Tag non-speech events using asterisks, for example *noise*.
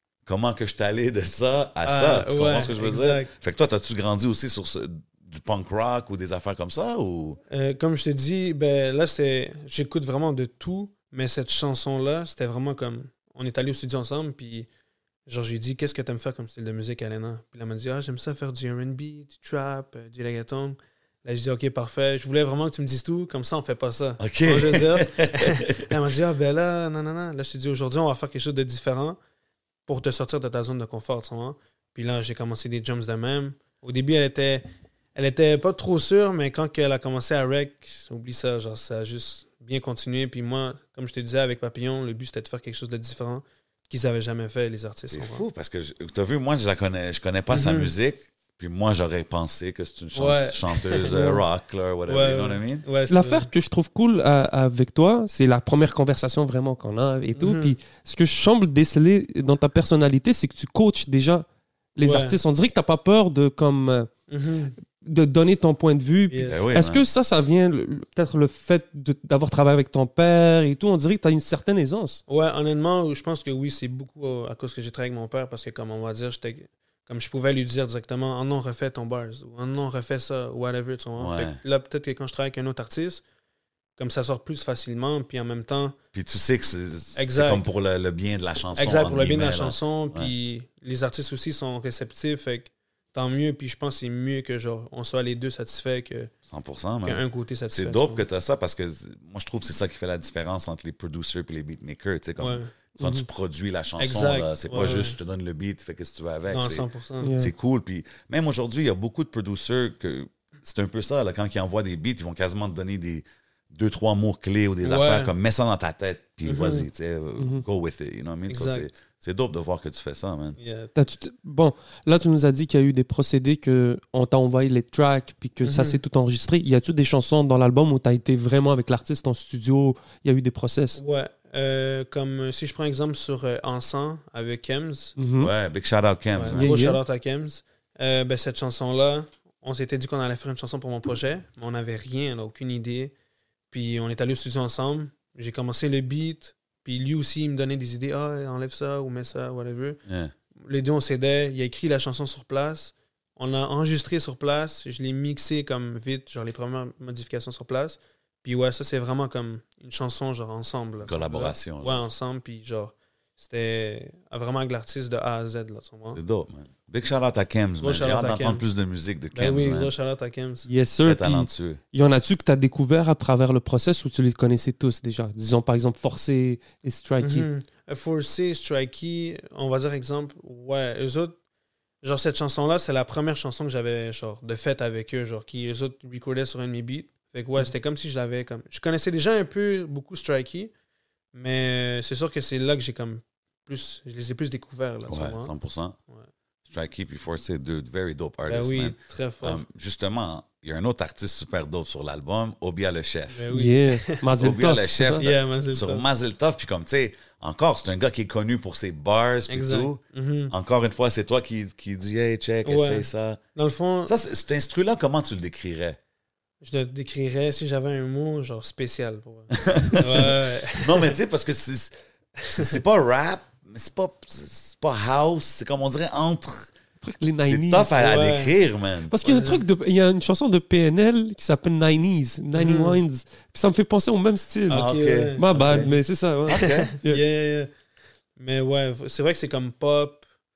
comment que je suis allé de ça à ça. Ah, Tu comprends ouais, ce que je veux dire? exact. Fait que toi, t'as-tu grandi aussi sur ce- du punk rock ou des affaires comme ça? Ou... Euh, comme je te dis, ben là, c'était. J'écoute vraiment de tout, mais cette chanson-là, c'était vraiment comme. On est allé au studio ensemble, puis genre, j'ai dit, qu'est-ce que t'aimes faire comme style de musique, Alena Puis là, elle m'a dit, ah, j'aime ça faire du RB, du trap, euh, du reggaeton. Là, j'ai dit, ok, parfait. Je voulais vraiment que tu me dises tout, comme ça, on fait pas ça. OK. Tu vois *laughs* ce *laughs* que je veux dire? elle m'a dit, ah, ben là, non, non, non. Là, je t'ai dit, aujourd'hui, on va faire quelque chose de différent pour te sortir de ta zone de confort, tu vois. Puis là, j'ai commencé des jumps de même. Au début, elle était, elle était pas trop sûre, mais quand elle a commencé à rec, oublie ça, genre, ça a juste bien continué. Puis moi, comme je te disais avec Papillon, le but c'était de faire quelque chose de différent qu'ils avaient jamais fait, les artistes. C'est on voit. fou parce que, je- t'as vu, moi, je la connais, je connais pas sa Mhm. musique. Puis moi, j'aurais pensé que c'est une chan- Ouais. *laughs* chanteuse euh, rock, là, whatever, Ouais, you know ouais. what I mean? Ouais, c'est- L'affaire que je trouve cool euh, avec toi, c'est la première conversation vraiment qu'on a et tout. Mhm. Puis ce que je semble déceler dans ta personnalité, c'est que tu coaches déjà les Ouais. artistes. On dirait que t'as pas peur de comme euh, Mhm. euh, de donner ton point de vue. Puis Yeah. Ben oui, Est-ce man. que ça, ça vient le- le- peut-être le fait de- d'avoir travaillé avec ton père et tout On dirait que t'as une certaine aisance. Ouais, honnêtement, je pense que oui, c'est beaucoup euh, à cause que j'ai travaillé avec mon père parce que, comme on va dire, j'étais. Comme je pouvais lui dire directement, oh non, refais ton bars, ou oh non, refais ça, ou whatever, tu vois. Ouais. Fait que là, peut-être que quand je travaille avec un autre artiste, comme ça sort plus facilement, puis en même temps, Puis tu sais que c'est c'est Exact. comme pour le, le bien de la chanson. Exact, entre pour le bien de la guillemets, là. chanson. Ouais. Puis les artistes aussi sont réceptifs. Fait que tant mieux. Puis je pense que c'est mieux que genre on soit les deux satisfaits que, 100%, man. qu'un côté satisfait. C'est dope que tu as ça parce que c'est- moi, je trouve que c'est ça qui fait la différence entre les producers et les beatmakers. Tu sais, comme Ouais, quand tu produis la chanson, Mhm. Exact. là, c'est pas Ouais, juste ouais. je te donne le beat, fais qu'est-ce que tu veux avec. dans C'est- 100%. Yeah. C'est cool. Puis même aujourd'hui, il y a beaucoup de producers que c'est un peu ça. Là, quand ils envoient des beats, ils vont quasiment te donner des deux, trois mots clés ou des Ouais. affaires comme mets ça dans ta tête, puis Mhm. vas-y, tu sais, euh, Mhm. go with it. You know what I mean? Ça, Exact. c'est- C'est dope de voir que tu fais ça, man. Yeah. T'as-tu t- Bon, là, tu nous as dit qu'il y a eu des procédés que on t'a envoyé les tracks, puis que ça Mhm. s'est tout enregistré. Y a-tu des chansons dans l'album où t'as été vraiment avec l'artiste en studio Il y a eu des process Ouais. Euh, comme euh, si je prends exemple sur euh, Ensemble avec Kems. Mhm. Ouais, big shout out Kems, Ouais, man. Yeah, Gros yeah. shout-out à Kems. Euh, ben, cette chanson-là, on s'était dit qu'on allait faire une chanson pour mon projet, mais on n'avait rien, là, aucune idée. Puis on est allé au studio ensemble. J'ai commencé le beat. Puis lui aussi, il me donnait des idées. Ah, enlève ça ou mets ça, whatever. Yeah. les deux on s'aidait, il a écrit la chanson sur place, on l'a enregistré sur place, je l'ai mixé comme vite, genre les premières modifications sur place. Puis ouais, ça c'est vraiment comme une chanson genre ensemble. là, tu Collaboration, vois. là. Ouais, ensemble, puis genre c'était vraiment avec l'artiste de A à Z là, tu vois. C'est dope, man. Big shout out à Kems, man. Gros J'ai shout-out hâte à d'entendre Kems. plus de musique de Kems, Ben oui, man. gros shout-out à Kems. Yes, Très sir. Puis, talentueux. y en a-tu que t'as découvert à travers le process ou tu les connaissais tous déjà Disons par exemple Forcé et Strikey. Mhm. Euh, Forcé, Strikey, on va dire exemple, ouais, eux autres, genre cette chanson-là, c'est la première chanson que j'avais, genre, de fête avec eux, genre, qui eux autres recordaient sur un de mes beats. Fait que ouais, c'était comme si je l'avais, comme. Je connaissais déjà un peu beaucoup Strikey, mais c'est sûr que c'est là que j'ai, comme, plus. Je les ai plus découverts, là, Ben, tu Ouais, vois. 100%. Ouais. Strikey puis Force, deux very dope Ben artists, oui, man. très fort. Um, justement, il y a un autre artiste super dope sur l'album, Obia le chef. Ben oui. Yeah, *laughs* Mazel Obia Tov, le c'est chef, ça? t'as- Yeah, man, c'est le sur top. Mazel Tov, puis comme tu sais, encore, c'est un gars qui est connu pour ses bars puis Exact. tout. Mhm. Encore une fois, c'est toi qui, qui dis Hey, check, Ouais. essaye ça. Dans le fond, Ça, c'est- cet instru-là, comment tu le décrirais Je le décrirais si j'avais un mot genre spécial. Pour... *laughs* ouais, ouais. Non, mais tu sais, parce que c'est c'est- c'est pas rap, mais c'est pas, c'est pas house, c'est comme on dirait entre. Truc les C'est 90s. tough à, à ouais. décrire, man. Parce qu'il y a un truc de, il y a une chanson de PNL qui s'appelle 90s, 90 Mhm. Wines. Puis ça me fait penser au même style. Ah, Ok, ok. ouais. My bad, ok. mais c'est ça. ouais. Ok. Yeah, yeah, yeah. Mais ouais, v- c'est vrai que c'est comme pop,